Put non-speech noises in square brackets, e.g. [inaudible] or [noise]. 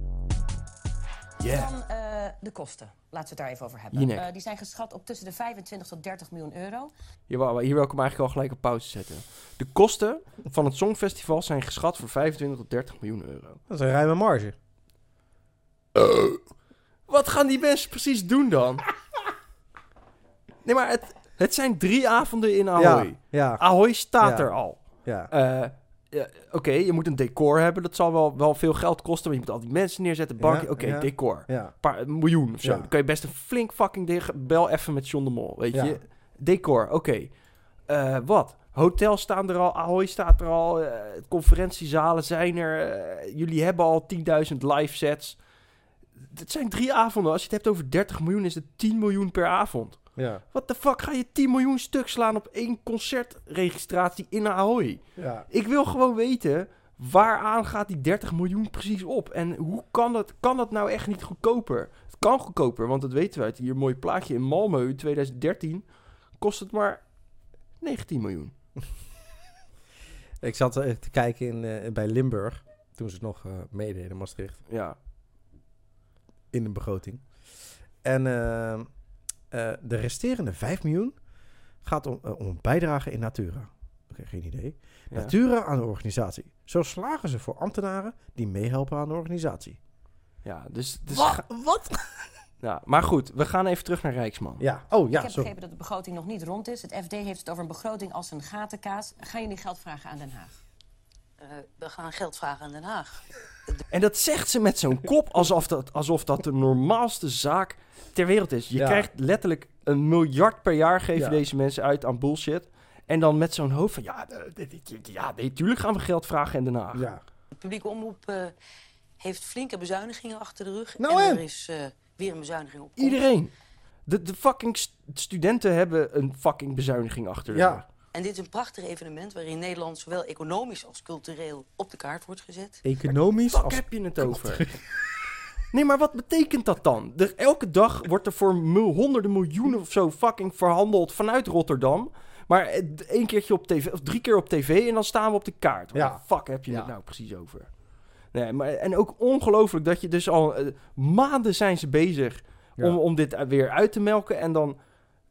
Dan eh, de kosten. Laten we het daar even over hebben. Eh, die zijn geschat op tussen de 25 tot 30 miljoen euro. Hier, wil ik hem eigenlijk al gelijk op pauze zetten. De kosten van het Songfestival zijn geschat voor 25 tot 30 miljoen euro. Dat is een ruime marge. [coughs] Wat gaan die mensen precies doen dan? [laughs] Nee, maar het, het zijn drie avonden in Ahoy. Ja. Ahoy staat er al. Ja. Eh, ja, Oké, je moet een decor hebben. Dat zal wel, wel veel geld kosten. Want je moet al die mensen neerzetten. Bankje. Ja, Oké, ja. decor. Ja. Paar een miljoen of zo. Dan kan je best een flink fucking ding... Bel even met John de Mol, weet je. Decor, oké. Eh, wat? Hotels staan er al. Ahoy staat er al. eh, conferentiezalen zijn er. jullie hebben al 10.000 live sets. Het zijn drie avonden. Als je het hebt over 30 miljoen, is het 10 miljoen per avond. Ja. Wat de fuck ga je 10 miljoen stuk slaan op één concertregistratie in Ahoy? Ja. Ik wil gewoon weten, waaraan gaat die 30 miljoen precies op? En hoe kan dat, kan dat nou echt niet goedkoper? Het kan goedkoper, want dat weten we uit hier mooi plaatje in Malmö in 2013. Kost het maar 19 miljoen. [laughs] Ik zat eh, te kijken in, eh, bij Limburg. Toen ze het nog eh meededen in Maastricht. Ja. In de begroting. En eh, eh, de resterende 5 miljoen gaat om, eh, om een bijdrage in Natura. Oké, geen idee. Ja. Natura aan de organisatie. Zo slagen ze voor ambtenaren die meehelpen aan de organisatie. Ja, dus... dus Wat? [laughs] Ja, maar goed, we gaan even terug naar Rijksman. Ja, oh ik ja, heb sorry. begrepen dat de begroting nog niet rond is. Het FD heeft het over een begroting als een gatenkaas. Gaan jullie geld vragen aan Den Haag? Eh, we gaan geld vragen aan Den Haag. En dat zegt ze met zo'n kop alsof dat, alsof dat de normaalste zaak ter wereld is. Je Ja. krijgt letterlijk een miljard per jaar geven Ja. deze mensen uit aan bullshit. En dan met zo'n hoofd van, ja, eh, ja nee, tuurlijk gaan we geld vragen in Den Haag. Ja. De publieke omroep eh, heeft flinke bezuinigingen achter de rug. Nou en en? er is eh, weer een bezuiniging op. Iedereen. De, de fucking st- studenten hebben een fucking bezuiniging achter de Ja. En dit is een prachtig evenement waarin Nederland zowel economisch als cultureel op de kaart wordt gezet. Economisch Fuck als... heb je het over? [laughs] Nee, maar wat betekent dat dan? Er, elke dag wordt er voor honderden miljoenen of zo fucking verhandeld vanuit Rotterdam. Maar eh, één keertje op tv, of drie keer op tv en dan staan we op de kaart. Wat Ja. de fuck heb je Ja. het nou precies over? Nee, maar, en ook ongelooflijk dat je dus al... eh, maanden zijn ze bezig Ja. om, om dit weer uit te melken. En dan eh,